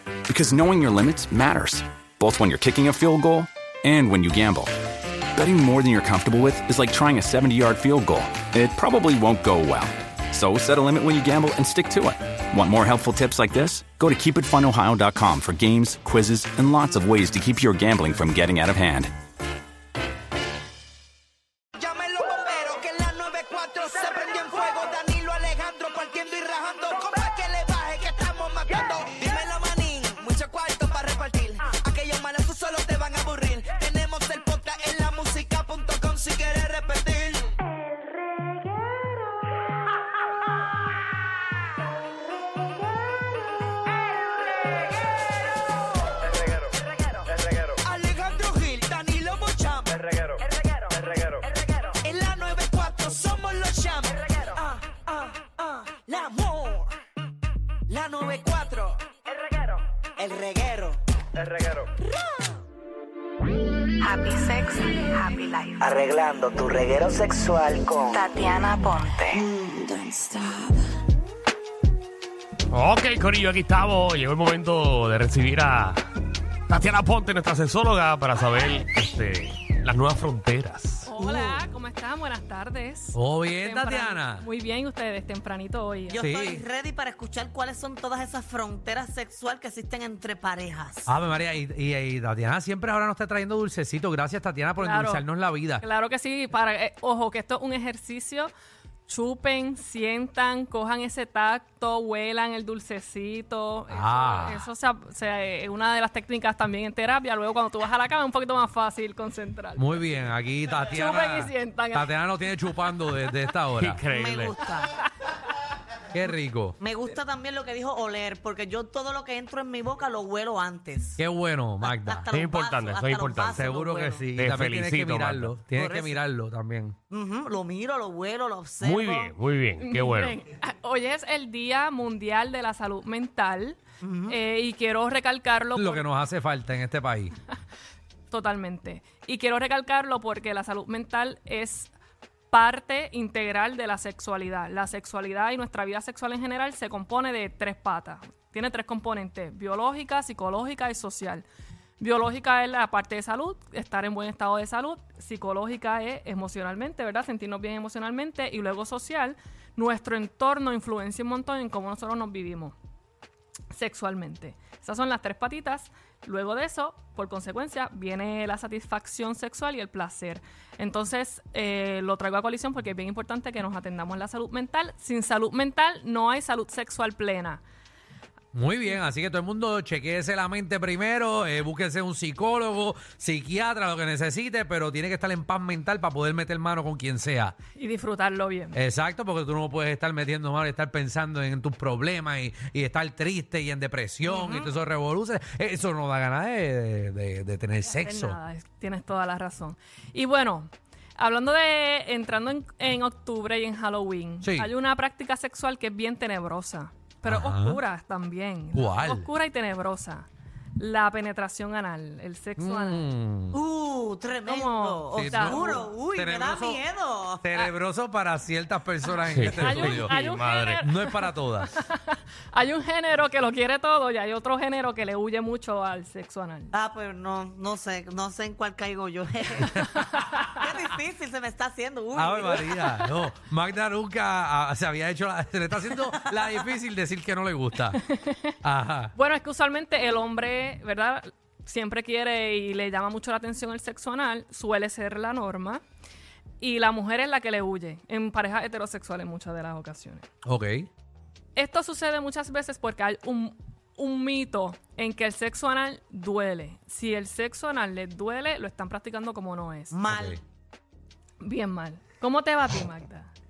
Because knowing your limits matters, both when you're kicking a field goal and when you gamble. Betting more than you're comfortable with is like trying a 70 yard field goal, it probably won't go well. So set a limit when you gamble and stick to it. Want more helpful tips like this? Go to keepitfunohio.com for games, quizzes, and lots of ways to keep your gambling from getting out of hand. Llamen los bomberos que en la 94 se prendió en fuego. Danilo Alejandro partiendo y rajando. Compa que le baje que estamos matando. Dime la manín, mucho cuarto para repartir. Aquellos malazos solo te van a aburrir. Tenemos el podcast en la música.com si quieres repetir. Alejandro Gil, Danilo Bocham. En la 94 somos los champs. Ah, ah, ah, la amor. La 94. El reguero. Happy Sex, Happy Life. Arreglando tu reguero sexual con Tatiana Ponte. Ok, Corillo, aquí estamos. Llegó el momento de recibir a Tatiana Ponte, nuestra sexóloga, para saber este, las nuevas fronteras. Hola, ¿cómo están? Buenas tardes. ¿Todo Uh. Oh, bien, Temprano. Tatiana? Muy bien, ¿y ustedes, tempranito hoy. Yo Sí. estoy ready para escuchar cuáles son todas esas fronteras sexuales que existen entre parejas. Ave María, y, y- y Tatiana siempre ahora nos está trayendo dulcecitos. Gracias, Tatiana, por Claro. endulzarnos la vida. Claro que sí, para, eh, ojo, que esto es un ejercicio. Chupen, sientan, cojan ese tacto, huelan el dulcecito. Eso- Ah. Eso, se- se- es una de las técnicas también en terapia. Luego, cuando tú vas a la cama, es un poquito más fácil concentrar. Muy bien, aquí Tatiana. Chupen y sientan. Tatiana nos tiene chupando desde esta hora. Me Increíble. gusta. Qué rico. Me gusta también lo que dijo oler, porque yo todo lo que entro en mi boca lo huelo antes. Qué bueno, Magda. Hasta es los importante, vasos, eso es hasta los importante. vasos Seguro lo que huelo. sí. Y Te también tienes felicito, que mirarlo. Magda. Tienes Por que eso. mirarlo también. Ujú, Lo miro, lo huelo, lo observo. Muy bien, muy bien. Qué bueno. Miren, Ah, Hoy es el Día Mundial de la Salud Mental eh, y quiero recalcarlo. Lo porque- que nos hace falta en este país. Totalmente. Y quiero recalcarlo porque la salud mental es parte integral de la sexualidad. La sexualidad y nuestra vida sexual en general se compone de tres patas. Tiene tres componentes, biológica, psicológica y social. Biológica es la parte de salud, estar en buen estado de salud. Psicológica es emocionalmente, ¿verdad? Sentirnos bien emocionalmente. Y luego social, nuestro entorno influencia un montón en cómo nosotros nos vivimos sexualmente. Esas son las tres patitas. Luego de eso, por consecuencia, viene la satisfacción sexual y el placer. Entonces, eh, lo traigo a coalición porque es bien importante que nos atendamos en la salud mental. Sin salud mental no hay salud sexual plena. Muy bien, así que todo el mundo chequeese la mente primero, eh, búsquese un psicólogo, psiquiatra, lo que necesite, pero tiene que estar en paz mental para poder meter mano con quien sea. Y disfrutarlo bien. Exacto, porque tú no puedes estar metiendo mal, estar pensando en tus problemas y, y estar triste y en depresión y todo eso revoluce. Eso no da ganas de, de- de tener hacer sexo. Pues nada, es- tienes toda la razón. Y bueno, hablando de entrando en, en octubre y en Halloween, Sí. hay una práctica sexual que es bien tenebrosa, pero Ajá. oscura también. ¿Cuál? Oscura y tenebrosa. La penetración anal, el sexo anal. Mm. Uh, tremendo. ¿Cómo? Sí, sea, no. Oscuro. Uy, me da Tenebroso- miedo. Tenebroso para ciertas personas en Sí. este Ah, Hay estudio. un, hay un Madre. género, No es para todas. hay un género que lo quiere todo y hay otro género que le huye mucho al sexo anal. Ah, pues no, no sé, no sé en cuál caigo yo. Qué difícil se me está haciendo. Uy, Ave Ah, María, no. Magda nunca ah, se había hecho, la- se le está haciendo la difícil decir que no le gusta. Ajá. Bueno, es que usualmente el hombre, ¿verdad? Siempre quiere y le llama mucho la atención el sexo anal, suele ser la norma. Y la mujer es la que le huye, en parejas heterosexuales en muchas de las ocasiones. Ok. Esto sucede muchas veces porque hay un, un mito en que el sexo anal duele. Si el sexo anal les duele, lo están practicando como no es. mal. Ok. Bien mal. ¿Cómo te va a ti, Magda?